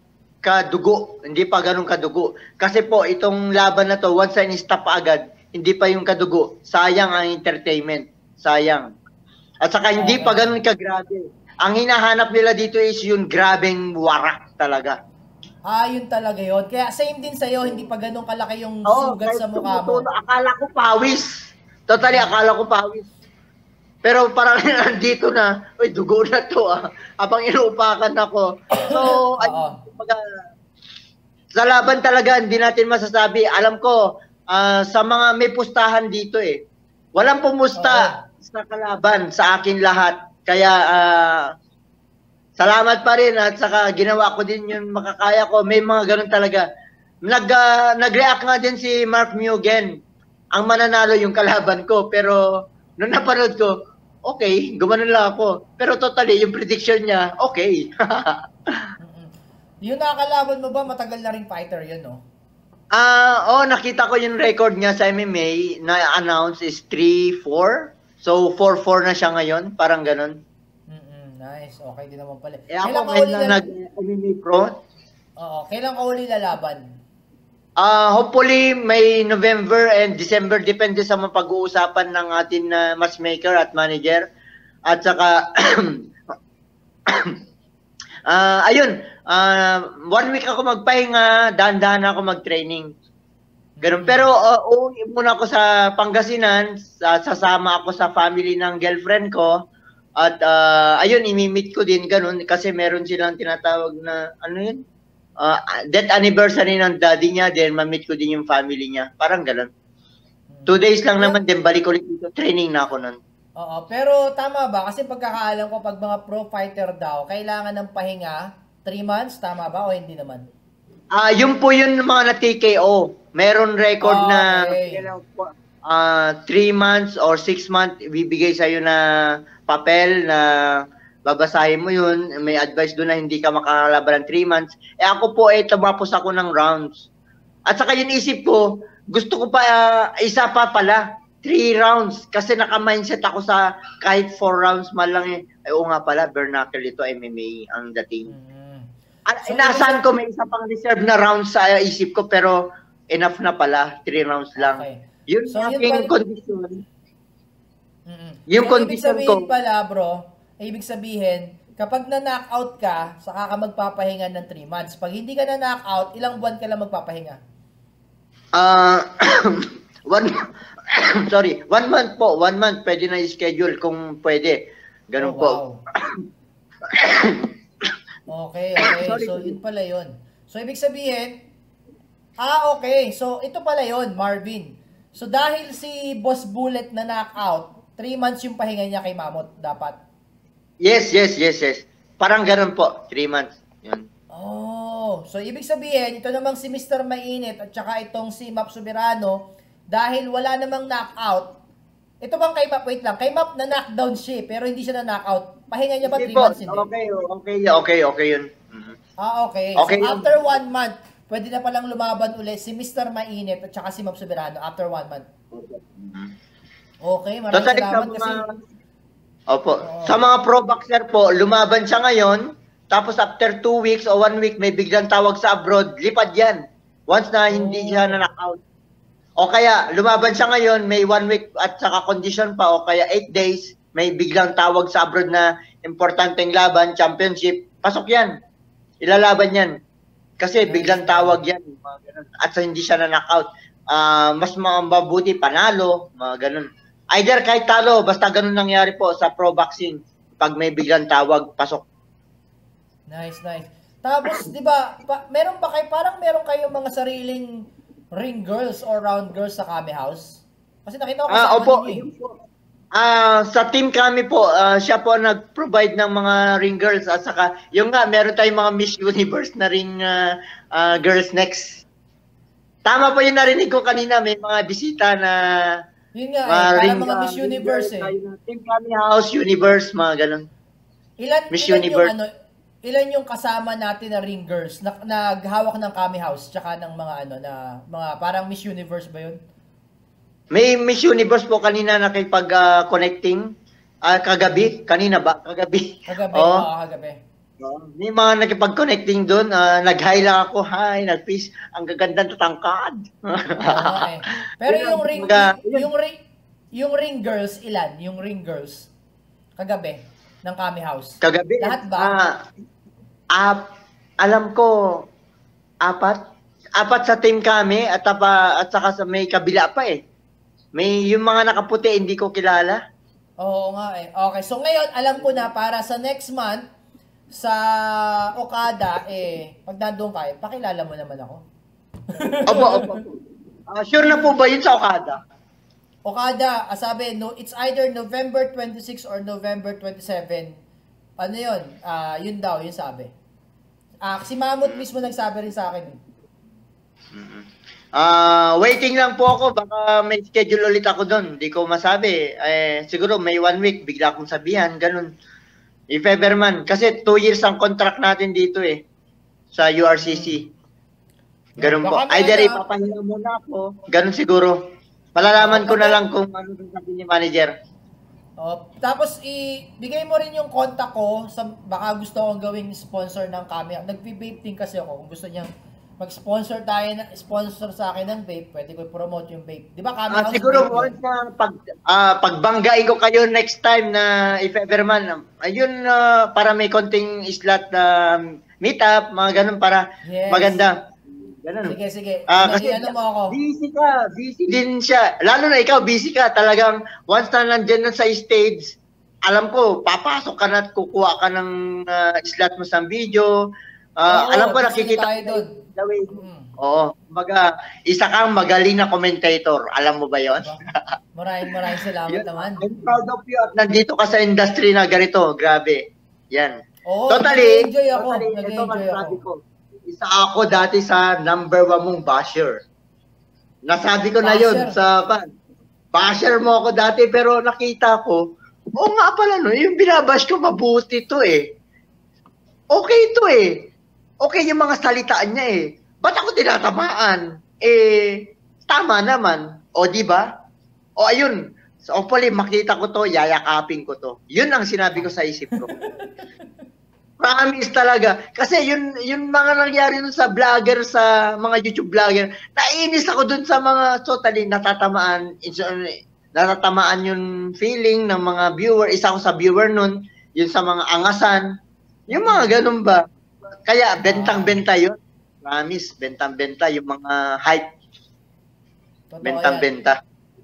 kadugo, hindi pa ganun kadugo. Kasi po itong laban na to, once na stop agad, hindi pa yung kadugo. Sayang ang entertainment. Sayang. At saka hindi pa ganun kagrabe. Ang hinahanap nila dito is yung grabeng warak talaga. Ah, yun talaga yun. Kaya same din sa'yo, hindi pa ganun kalaki yung Oo, sugat sa mukha mo. Akala ko pawis. Totally, akala ko pawis. Pero parang nandito na, uy, dugo na to ah. Habang inuupakan ako. So, ay, Oo. kumbaga, sa laban talaga, hindi natin masasabi. Alam ko, ah, sa mga may pustahan dito eh. Walang pumusta sa kalaban, sa akin lahat. Kaya, ah, salamat pa rin at saka ginawa ko din yung makakaya ko. May mga ganun talaga. Nag, ah, nag-react nga din si Mark Mugen. Ang mananalo yung kalaban ko. Pero, nung napanood ko, okay, gumanon lang ako. Pero totally, yung prediction niya, okay. Yung nakakalaban mo ba, matagal na ring fighter yun, no? Ah, oh, nakita ko yung record niya sa MMA na announce is 3-4. So 4-4 na siya ngayon, parang ganun. Mm-mm, nice. Okay din naman pala. Eh ako Kailan ka ngayon na- nag-MMA pro. Oo, kailan ka uli lalaban? Ah, hopefully may November and December depende sa mga pag-uusapan ng ating na matchmaker at manager. At saka Ah, ayun, ah, one week ako magpahinga, dahan-dahan ako mag-training. Ganun. Pero uh, uuwi muna ako sa Pangasinan, sa, sasama ako sa family ng girlfriend ko. At ah, ayun, imimit ko din ganun kasi meron silang tinatawag na, ano yun? Ah, death anniversary ng daddy niya, then mamit ko din yung family niya. Parang ganun. Two days lang naman, then balik ulit dito. Training na ako nun. Oo, pero tama ba? Kasi pagkakaalam ko, pag mga pro fighter daw, kailangan ng pahinga, 3 months, tama ba? O hindi naman? Ah, yun po yun mga na TKO. Meron record na Okay. ah 3 months or 6 months ibibigay sa na papel na babasahin mo yun. May advice doon na hindi ka makakalaban ng 3 months. Eh ako po eh tumapos ako ng rounds. At saka yun isip ko, gusto ko pa ah, isa pa pala. 3 rounds kasi naka-mindset ako sa kahit 4 rounds man lang eh. Ay, oo nga pala, Bernacle ito MMA ang dating. Mm. So, inaasahan ko may isa pang reserve na round sa uh, isip ko pero enough na pala, 3 rounds lang. Okay. Yun So, yung pala- condition. Mm-mm. Yung so, ibig condition sabihin ko- pala, bro, ibig sabihin, kapag na-knockout ka, saka ka magpapahinga ng 3 months. Pag hindi ka na-knockout, ilang buwan ka lang magpapahinga? Ah, one, sorry, one month po, one month pwede na i-schedule kung pwede. Oh, Ganun po. Okay, okay. Sorry. So, yun pala yun. So, ibig sabihin, ah, okay. So, ito pala yun, Marvin. So, dahil si Boss Bullet na knockout, 3 months yung pahinga niya kay Mamot, dapat. Yes, yes, yes, yes. Parang ganun po, 3 months. Yun. Oh, so ibig sabihin, ito namang si Mr. Mainit at saka itong si Map Soberano, dahil wala namang knockout, ito bang kay Map, wait lang, kay Map na knockdown siya, eh, pero hindi siya na knockout. Pahinga niya ba 3 Hindi po, months? Hindi. okay, okay, okay, okay yun. Mhm. Ah, okay. Okay so, yun. after one month, pwede na palang lumaban ulit si Mr. Mainit at saka si Map Soberano after one month. Mhm. Okay, maraming sa salamat kasi... mga, Opo. Oo. Sa mga pro boxer po, lumaban siya ngayon, tapos after two weeks o one week, may biglang tawag sa abroad, lipad yan. Once na hindi siya na-knockout. O kaya, lumaban siya ngayon, may one week at saka condition pa, o kaya eight days, may biglang tawag sa abroad na importanteng laban, championship, pasok yan. Ilalaban yan. Kasi biglang tawag yan. Mga ganun. At sa hindi siya na-knockout. Ah, mas mabuti panalo, mga ganun. Either kahit talo, basta ganun nangyari po sa pro boxing. Pag may biglang tawag, pasok. Nice, nice. Tapos, di ba, pa, meron ba kayo, parang meron kayong mga sariling ring girls or round girls sa Kame House? Kasi nakita ko Ah, kasama opo. ninyo eh. Ah, sa team kami po, ah, siya po nag-provide ng mga ring girls at saka yung nga meron tayong mga Miss Universe na ring ah, ah, girls next. Tama po yung narinig ko kanina, may mga bisita na Yun nga eh, mga parang ring, mga Miss ring Universe girls eh. Team kami house, universe, mga ganun. Ilan, Miss ilan Universe. yung ano, ilan yung kasama natin na ringers na naghawak ng kami house tsaka ng mga ano na mga parang Miss Universe ba yun? May Miss Universe po kanina nakipag-connecting. Ah, kagabi? Kanina ba? Kagabi? Kagabi, Oo. oo, kagabi. May mga nakipag-connecting doon. ah, nag-hi lang ako. Hi, nag-peace. Ang gaganda ng tatangkad. Oo, eh. Pero yung ring Kumbaga, yung ring yung ring girls ilan? Yung ring girls kagabi ng kami house. Kagabi. Lahat ba? Ah, ap, alam ko, apat. Apat sa team kami at, apa, at saka sa may kabila pa eh. May yung mga nakaputi hindi ko kilala. Oo nga eh. Okay, so ngayon alam ko na para sa next month sa Okada eh pag nandoon ka, eh, pakilala mo naman ako. Opo, opo. Ah, sure na po ba yun sa Okada? Okada, ah, sabi, no, it's either November 26 or November 27. Ano yun? Ah, yun daw, yun sabi. Ah, si Mamut mismo nagsabi rin sa akin. eh. Ah, waiting lang po ako. Baka may schedule ulit ako doon. Hindi ko masabi. Eh, siguro may one week. Bigla akong sabihan. Ganun. If ever man. Kasi two years ang contract natin dito eh. Sa URCC. Ganun po. Either ipapahinga muna ako. Ganun siguro. Palalaman ko na lang kung ano sabi ni manager. Oh, tapos ibigay mo rin yung contact ko sa baka gusto kong gawing sponsor ng camera. Nagpi-vape din kasi ako. Kung gusto niya mag-sponsor tayo na sponsor sa akin ng vape, pwede ko i-promote yung vape. 'Di ba camera? Ah, siguro once na pag ah, pagbanggain ko kayo next time na if ever man ayun ah, para may konting slot na meet up mga ganun para Yes. maganda. Ganun. Sige, sige. Ah, ano, kasi ano mo ako? busy ka, busy din siya. Lalo na ikaw, busy ka. Talagang once na nandiyan na sa stage, alam ko, papasok ka na at kukuha ka ng ah, slot mo sa video. Ah, Oo, alam ko, nakikita tayo doon. Mm. Oo. Kumbaga, isa kang magaling na commentator. Alam mo ba yon? Diba? Maraming maraming salamat Yun, naman. I'm proud of you at nandito ka sa industry na ganito. Grabe. Yan. Oo, totally. nag-enjoy ako. totally, ito masasabi ko. Isa ako dati sa number one mong basher. Nasabi ko na Basher? yun sa pan. Basher mo ako dati pero nakita ko, oo nga pala no, yung binabash ko mabuti to eh. Okay to eh. Okay yung mga salitaan niya eh. Ba't ako tinatamaan? Eh, tama naman. O di ba? O ayun, so hopefully makita ko to, yayakapin ko to. Yun ang sinabi ko sa isip ko. Promise talaga. Kasi yun, yun mga nangyari nun sa vlogger, sa mga YouTube vlogger, nainis ako dun sa mga totally natatamaan, natatamaan yung feeling ng mga viewer. Isa ako sa viewer nun, yun sa mga angasan. Yung mga ganun ba? Kaya bentang-benta yun. Promise, bentang-benta yung mga hype, Totoo bentang-benta.